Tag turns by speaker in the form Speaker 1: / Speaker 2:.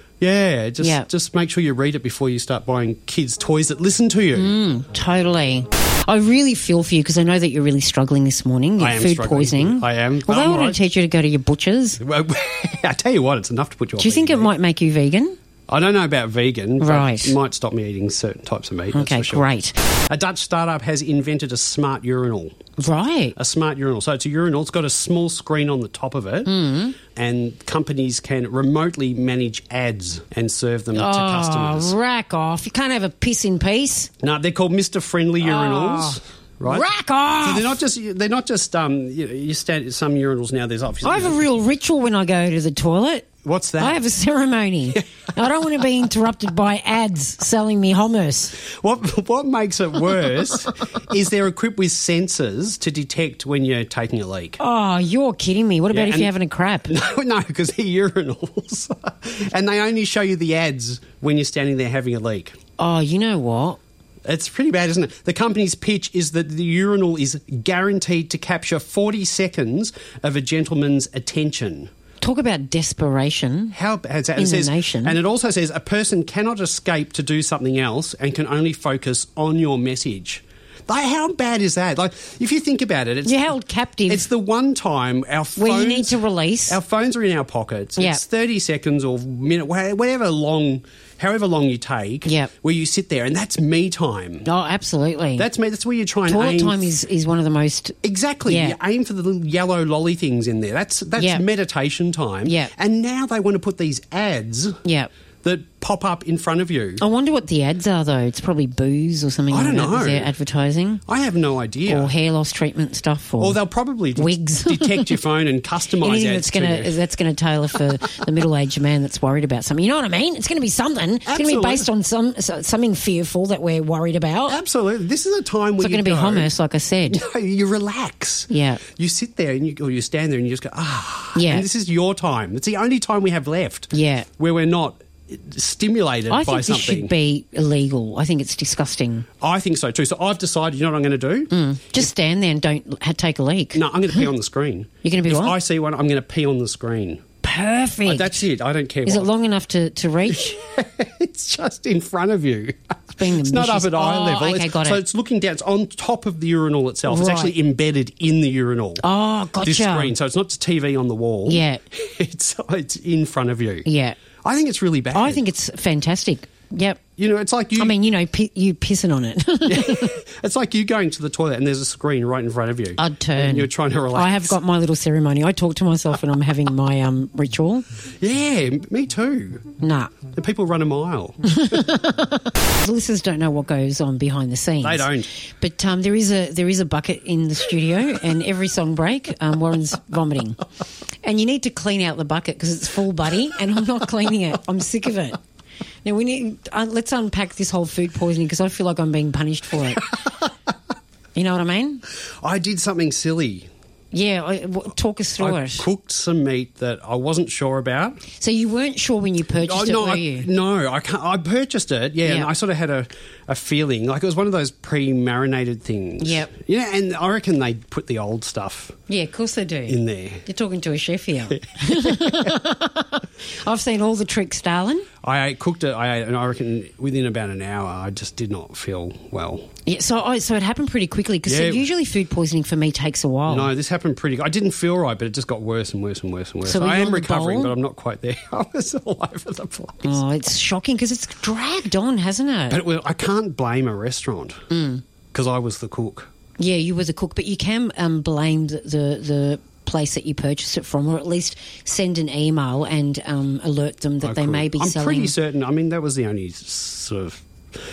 Speaker 1: yeah, just
Speaker 2: Yeah.
Speaker 1: just make sure you read it before you start buying kids' toys that listen to you.
Speaker 2: Mm. Totally. I really feel for you because I know that you're really struggling this morning.
Speaker 1: I
Speaker 2: your
Speaker 1: am
Speaker 2: food
Speaker 1: struggling.
Speaker 2: poisoning.
Speaker 1: I am, but
Speaker 2: Well, they
Speaker 1: I'm
Speaker 2: want
Speaker 1: alright.
Speaker 2: to teach you to go to your butchers. Do
Speaker 1: Well, I tell you what, it's enough to put you. off
Speaker 2: you think it
Speaker 1: eating meat.
Speaker 2: might make you vegan?
Speaker 1: I don't know about vegan, but
Speaker 2: Right.
Speaker 1: It might stop me eating certain types of meat. that's
Speaker 2: Okay,
Speaker 1: for sure.
Speaker 2: great.
Speaker 1: A Dutch startup has invented a smart urinal.
Speaker 2: Right.
Speaker 1: a smart urinal. So it's a urinal. It's got a small screen on the top of it,
Speaker 2: Hmm.
Speaker 1: and companies can remotely manage ads and serve them to Uh, customers.
Speaker 2: Oh, rack off. You can't have a piss in peace.
Speaker 1: No, they're called Mister Friendly urinals, right?
Speaker 2: Ah. Rack off.
Speaker 1: So they're not just they're not just um you, know, you stand some urinals now. There's obviously
Speaker 2: I have a real ritual when I go to the toilet.
Speaker 1: what's that?
Speaker 2: I have a ceremony. I don't want to be interrupted by ads selling me hummus.
Speaker 1: What what makes it worse is they're equipped with sensors to detect when you're taking a leak.
Speaker 2: Oh, you're kidding me. What about
Speaker 1: Yeah,
Speaker 2: if you're
Speaker 1: and-
Speaker 2: having a crap?
Speaker 1: No, no, because they're urinals, and they only show you the ads when you're standing there having a leak.
Speaker 2: Oh, you know what?
Speaker 1: It's pretty bad, isn't it? The company's pitch is that the urinal is guaranteed to capture 40 seconds of a gentleman's attention.
Speaker 2: Talk about desperation.
Speaker 1: How bad is that?
Speaker 2: In
Speaker 1: it
Speaker 2: the
Speaker 1: says,
Speaker 2: nation.
Speaker 1: And it also says a person cannot escape to do something else and can only focus on your message. Like, how bad is that? Like, if you think about it, it's
Speaker 2: You're held captive.
Speaker 1: It's the one time our phones
Speaker 2: Where you need to release.
Speaker 1: Our phones are in our pockets.
Speaker 2: Yeah.
Speaker 1: It's thirty seconds or minute, wha- whatever long, however long you take.
Speaker 2: Yeah.
Speaker 1: Where you sit there, and that's me time.
Speaker 2: Oh, absolutely.
Speaker 1: That's me. That's where you try and
Speaker 2: Toilet
Speaker 1: aim.
Speaker 2: time is, is one of the most.
Speaker 1: Exactly.
Speaker 2: Yeah.
Speaker 1: You aim for the little yellow lolly things in there. That's that's
Speaker 2: Yeah.
Speaker 1: meditation time.
Speaker 2: Yeah.
Speaker 1: And now they want to put these ads
Speaker 2: Yeah.
Speaker 1: that pop up in front of you.
Speaker 2: I wonder what the ads are though. It's probably booze or something.
Speaker 1: I
Speaker 2: like
Speaker 1: don't
Speaker 2: that. Is
Speaker 1: know.
Speaker 2: there advertising
Speaker 1: I have no idea.
Speaker 2: or hair loss treatment stuff or,
Speaker 1: or they'll probably d-
Speaker 2: Wigs.
Speaker 1: detect your phone and customize
Speaker 2: anything
Speaker 1: ads
Speaker 2: that's
Speaker 1: to
Speaker 2: going
Speaker 1: you.
Speaker 2: to that's going to tailor for the middle aged man that's worried about something. You know what I mean? It's going to be something. It's going to be
Speaker 1: Absolutely.
Speaker 2: based on some so- something fearful that we're worried about.
Speaker 1: Absolutely. This is a time
Speaker 2: it's
Speaker 1: where
Speaker 2: not going to be
Speaker 1: you go-
Speaker 2: hummus, like I said.
Speaker 1: No, you relax.
Speaker 2: Yeah.
Speaker 1: You sit there and you or you stand there and you just go, ah.
Speaker 2: Yeah.
Speaker 1: And this is your time. It's the only time we have left.
Speaker 2: Yeah.
Speaker 1: Where we're not stimulated by
Speaker 2: I think this
Speaker 1: something.
Speaker 2: should be illegal. I think it's disgusting.
Speaker 1: I think so too. So I've decided. You know what I'm going to do?
Speaker 2: Just stand there and don't ha- take a leak.
Speaker 1: No, I'm going to pee on the screen.
Speaker 2: You're gonna be
Speaker 1: If
Speaker 2: what?
Speaker 1: I see one, I'm going to pee on the screen.
Speaker 2: Perfect.
Speaker 1: That's it. I don't care.
Speaker 2: Is
Speaker 1: what.
Speaker 2: it long enough to, to reach?
Speaker 1: it's just in front of you.
Speaker 2: being
Speaker 1: It's not up
Speaker 2: ambitious.
Speaker 1: at eye
Speaker 2: Oh,
Speaker 1: level.
Speaker 2: okay,
Speaker 1: It's-
Speaker 2: got
Speaker 1: So
Speaker 2: it.
Speaker 1: it's looking down. It's on top of the urinal itself. It's
Speaker 2: Right.
Speaker 1: actually embedded in the urinal.
Speaker 2: Oh,
Speaker 1: This
Speaker 2: gotcha.
Speaker 1: screen. So it's not just TV on the wall.
Speaker 2: Yeah.
Speaker 1: It's it's in front of you.
Speaker 2: Yeah.
Speaker 1: I think it's really bad.
Speaker 2: I think it's fantastic. Yep.
Speaker 1: you know it's like you.
Speaker 2: I mean, you know, pi- you pissing on it.
Speaker 1: it's like you going to the toilet and there's a screen right in front of you.
Speaker 2: I'd turn.
Speaker 1: And you're trying to relax.
Speaker 2: I have got my little ceremony. I talk to myself when I'm having my um, ritual.
Speaker 1: Yeah, me too.
Speaker 2: Nah.
Speaker 1: And people run a mile.
Speaker 2: The listeners don't know what goes on behind the scenes.
Speaker 1: They don't.
Speaker 2: But um, there is a there is a bucket in the studio, and every song break, um, Warren's vomiting, and you need to clean out the bucket because it's full, buddy. And I'm not cleaning it. I'm sick of it. Now we need uh, let's unpack this whole food poisoning because I feel like I'm being punished for it. you know what I mean?
Speaker 1: I did something silly.
Speaker 2: Yeah. I, w- talk us through
Speaker 1: I
Speaker 2: it.
Speaker 1: cooked some meat that I wasn't sure about.
Speaker 2: So you weren't sure when you purchased
Speaker 1: Oh,
Speaker 2: it,
Speaker 1: no,
Speaker 2: were
Speaker 1: I,
Speaker 2: you?
Speaker 1: no, I can't. I purchased it, yeah, and
Speaker 2: Yeah.
Speaker 1: I sort of had a, a feeling like it was one of those pre-marinated things.
Speaker 2: Yep.
Speaker 1: Yeah, and I reckon they put the old stuff
Speaker 2: Yeah, of course they do.
Speaker 1: in there.
Speaker 2: You're talking to a chef here. I've seen all the tricks, darling.
Speaker 1: I ate- cooked it. I ate, and I reckon within about an hour, I just did not feel well.
Speaker 2: Yeah, so I, so it happened pretty quickly because
Speaker 1: Yeah.
Speaker 2: usually food poisoning for me takes a while.
Speaker 1: No, this happened pretty. I didn't feel right, but it just got worse and worse and worse and worse.
Speaker 2: So were
Speaker 1: I
Speaker 2: you
Speaker 1: am
Speaker 2: on the
Speaker 1: recovering,
Speaker 2: bowl?
Speaker 1: but I'm not quite there. I was all over the place.
Speaker 2: Oh, it's shocking because it's dragged on, hasn't it?
Speaker 1: But it, was- I can't blame a restaurant
Speaker 2: Mm.
Speaker 1: because I was the cook.
Speaker 2: yeah, you were the cook, but you can um, blame the, the the place that you purchased it from, or at least send an email and um, alert them that
Speaker 1: I
Speaker 2: they
Speaker 1: could.
Speaker 2: may be
Speaker 1: I'm
Speaker 2: selling.
Speaker 1: pretty certain. I mean, that was the only s- sort of